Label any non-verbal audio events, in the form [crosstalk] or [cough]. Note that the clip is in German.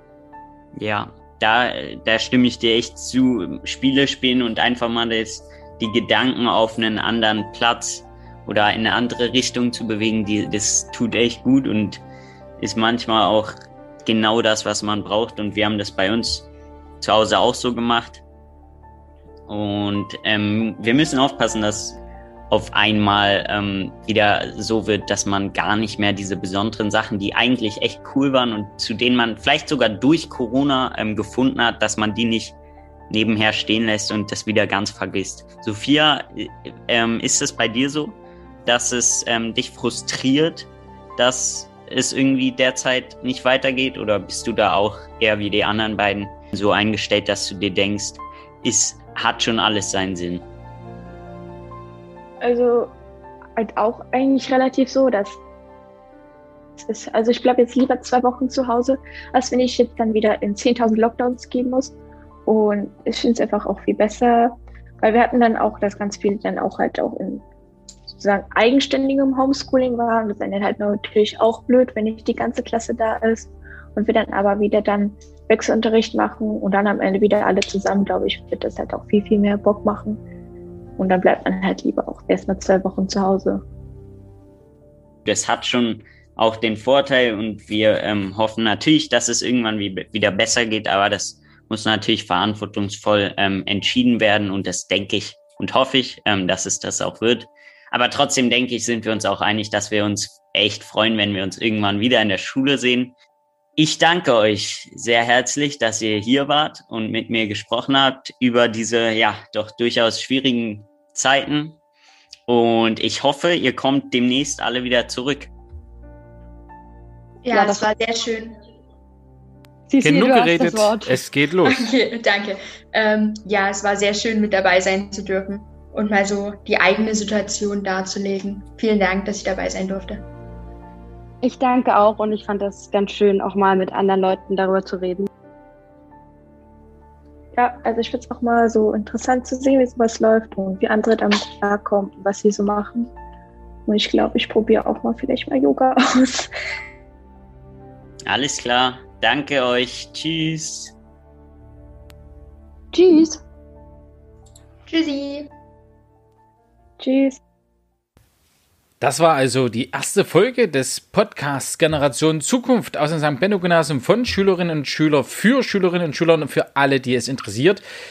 Ja, da, da stimme ich dir echt zu. Spiele spielen und einfach mal das, die Gedanken auf einen anderen Platz oder in eine andere Richtung zu bewegen, die, das tut echt gut und ist manchmal auch genau das, was man braucht. Und wir haben das bei uns zu Hause auch so gemacht. Und ähm, wir müssen aufpassen, dass auf einmal ähm, wieder so wird, dass man gar nicht mehr diese besonderen Sachen, die eigentlich echt cool waren und zu denen man vielleicht sogar durch Corona ähm, gefunden hat, dass man die nicht nebenher stehen lässt und das wieder ganz vergisst. Sophia, äh, ähm, ist es bei dir so, dass es ähm, dich frustriert, dass es irgendwie derzeit nicht weitergeht oder bist du da auch eher wie die anderen beiden so eingestellt, dass du dir denkst, es hat schon alles seinen Sinn? Also halt auch eigentlich relativ so, dass ist, also ich bleibe jetzt lieber zwei Wochen zu Hause, als wenn ich jetzt dann wieder in 10.000 Lockdowns gehen muss. Und ich finde es einfach auch viel besser, weil wir hatten dann auch, dass ganz viele dann auch halt auch in sozusagen eigenständigem Homeschooling waren. Das ist dann halt natürlich auch blöd, wenn nicht die ganze Klasse da ist und wir dann aber wieder dann Wechselunterricht machen und dann am Ende wieder alle zusammen, glaube ich, wird das halt auch viel, viel mehr Bock machen. Und dann bleibt man halt lieber auch erstmal zwei Wochen zu Hause. Das hat schon auch den Vorteil und wir ähm, hoffen natürlich, dass es irgendwann wie, wieder besser geht, aber das muss natürlich verantwortungsvoll ähm, entschieden werden und das denke ich und hoffe ich, ähm, dass es das auch wird. Aber trotzdem denke ich, sind wir uns auch einig, dass wir uns echt freuen, wenn wir uns irgendwann wieder in der Schule sehen. Ich danke euch sehr herzlich, dass ihr hier wart und mit mir gesprochen habt über diese, ja, doch durchaus schwierigen Zeiten. Und ich hoffe, ihr kommt demnächst alle wieder zurück. Ja, Ja, das war sehr schön. Sisi, Genug geredet, es geht los. Okay, danke. Ähm, ja, es war sehr schön, mit dabei sein zu dürfen und mal so die eigene Situation darzulegen. Vielen Dank, dass ich dabei sein durfte. Ich danke auch und ich fand das ganz schön, auch mal mit anderen Leuten darüber zu reden. Ja, also ich finde es auch mal so interessant zu sehen, wie sowas läuft und wie andere damit klarkommen und was sie so machen. Und ich glaube, ich probiere auch mal vielleicht mal Yoga [laughs] aus. Alles klar. Danke euch. Tschüss. Tschüss. Tschüssi. Tschüss. Das war also die erste Folge des Podcasts Generation Zukunft aus dem St. Benno Gymnasium von Schülerinnen und Schülern für Schülerinnen und Schüler und für alle, die es interessiert.